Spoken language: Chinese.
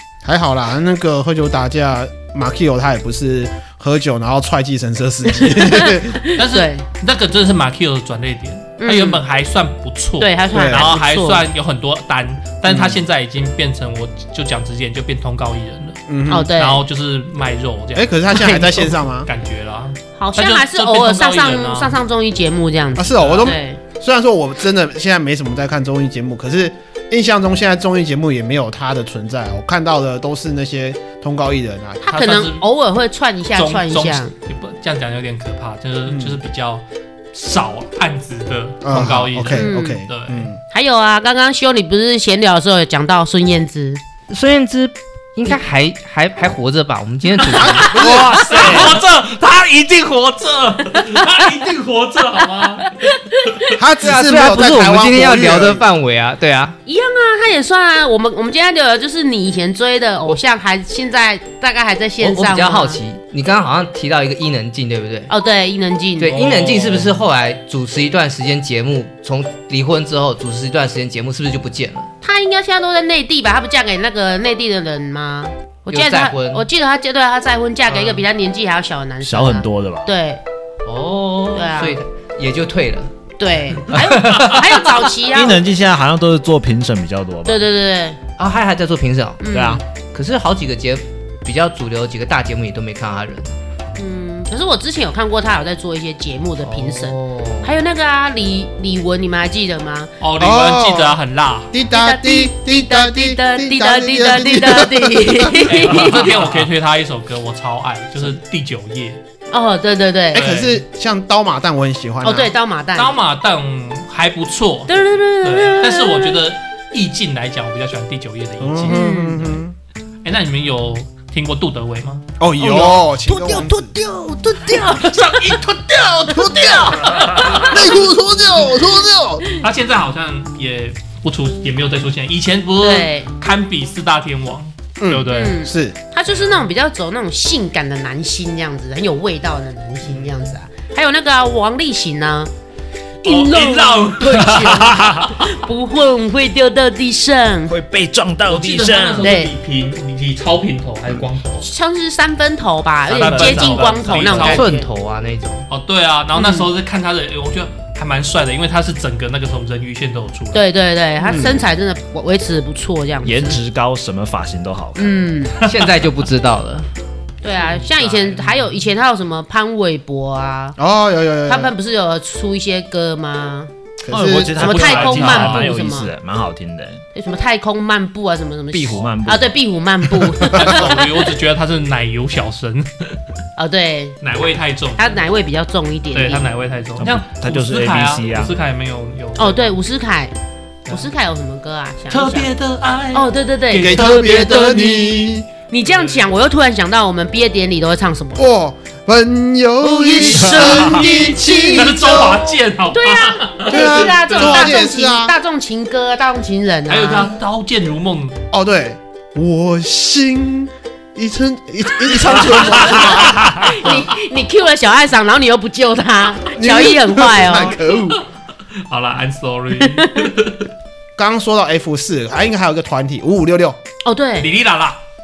还好啦。那个喝酒打架，马 Q 他也不是喝酒然后踹计程车司机，但是对，那个真的是马 Q 的转捩点，他嗯原本还算不错，对，他算对还然后不还错算有很多单，但是他现在已经变成我就讲直接点就变通告艺人了，嗯哦，哼，对，哎然后就是卖肉这哎，样可是他现在还在线上吗？感觉啦，好像那就还是就偶尔上变通告艺人上啊上上综艺节目这样啊，子。是哦，我都对，虽然说我真的现在没什么在看综艺节目，可是印象中现在综艺节目也没有他的存在，我看到的都是那些通告艺人啊，他他可算能是偶尔会串一下中串一中下，也不这样讲有点可怕，就是、嗯就是比较少案子的通告艺人。 OK OK，对嗯，还有啊，刚刚修你不是闲聊的时候有讲到孙燕姿，嗯孙燕姿应该还还还活着吧？我们今天主题哇塞，活着，他一定活着， 他一定活着，好吗？他只对啊，是虽没有然不在是台我湾们今天要活跃聊而的已范围啊，对啊，那她也算啊。我们我们今天聊的就是你以前追的偶像，还现在大概还在线我上。我比较好。奇，你刚刚好像提到一个伊能静，对不对？哦，对，伊能静。对，哦伊能静是不是后来主持一段时间节目？从离婚之后主持一段时间节目，是不是就不见了？她应该现在都在内地吧？她不嫁给那个内地的人吗？我记得有再她，婚我记得她嫁对啊她再婚，嫁给一个比她年纪还要小的男生、啊小很。多的吧？对哦对啊所以也就退了。对，还有还有早期啊伊，能静现在好像都是做评审比较多吧对对？对对，啊，还还在做评审哦，嗯对啊，可是好几个节比较主流几个大节目也都没看到他人。嗯，可是我之前有看过他有在做一些节目的评审，哦还有那个啊李李玟，你们还记得吗？哦，李玟记得啊很辣。滴答滴滴答滴答滴答滴答滴答。答滴哎这边我可以推他一首歌，我超爱，就是第九页。 哦，对对对哎，，可是像刀马旦我很喜欢啊。哦对，刀马旦。刀马旦还不错，噔噔噔噔对，但是我觉得意境来讲，我比较喜欢第九页的意境。嗯嗯嗯哎，那你们有听过杜德伟吗？哦有，脱掉脱掉上一脱掉，脱掉，内裤脱掉脱掉。他现在好像也不出，也没有再出现。以前不是对，堪比四大天王，嗯对不对？嗯，是他就是那种比较走那种性感的男星这样子，很有味道的男星这样子啊。还有那个啊王力行呢，硬哦硬浪会久， 不混会掉到地上。会被撞到我记得地他那时上候。是理平，理理超平头还是光头？像是三分头吧，有点三分头接近光头那种感寸觉。头啊那种，哦，对啊，然后那时候是看他的，哎我觉得还蛮帅的，因为他是整个那个什么人鱼线都有出来。对对对，他身材真的维维持得不错，这样子。颜值高，什么发型都好看。嗯，现在就不知道了。对啊，像以前还有以前他有什么潘玮柏啊，哦，有有有有，他们不是有出一些歌吗？可哎我是觉什得他么不太空其实漫还步啊蛮有什意么思的，蛮好听的。有什么太空漫步啊，什么什么壁虎漫步啊，对，壁虎漫步 手鱼，我只觉得他是奶油小神，啊，对，奶味太重。他奶味比较重一点对点。他奶味太重，像他就是伍思凯 ABC 啊伍思凯也没有有哦，对，伍思凯，伍思凯有什么歌啊？想一想特别的爱哦，对对对，给特别的你，你这样讲，我又突然想到我们毕业典礼都会唱什么。哦我朋友一生一起那是周走。华健，好吧？对啊，对啊是啊，这种对啊大这也众是情、啊大众情歌、大众情人啊，还有他刀剑如梦，哦，对，我心一撑一一一唱出来 你你 Q 了小爱上，然后你又不救他， 你小易很坏哦。可恶！好了，I'm sorry，刚刚说到 F 四，还应该还有一个团体五五六六，哦，对，李丽啦啦，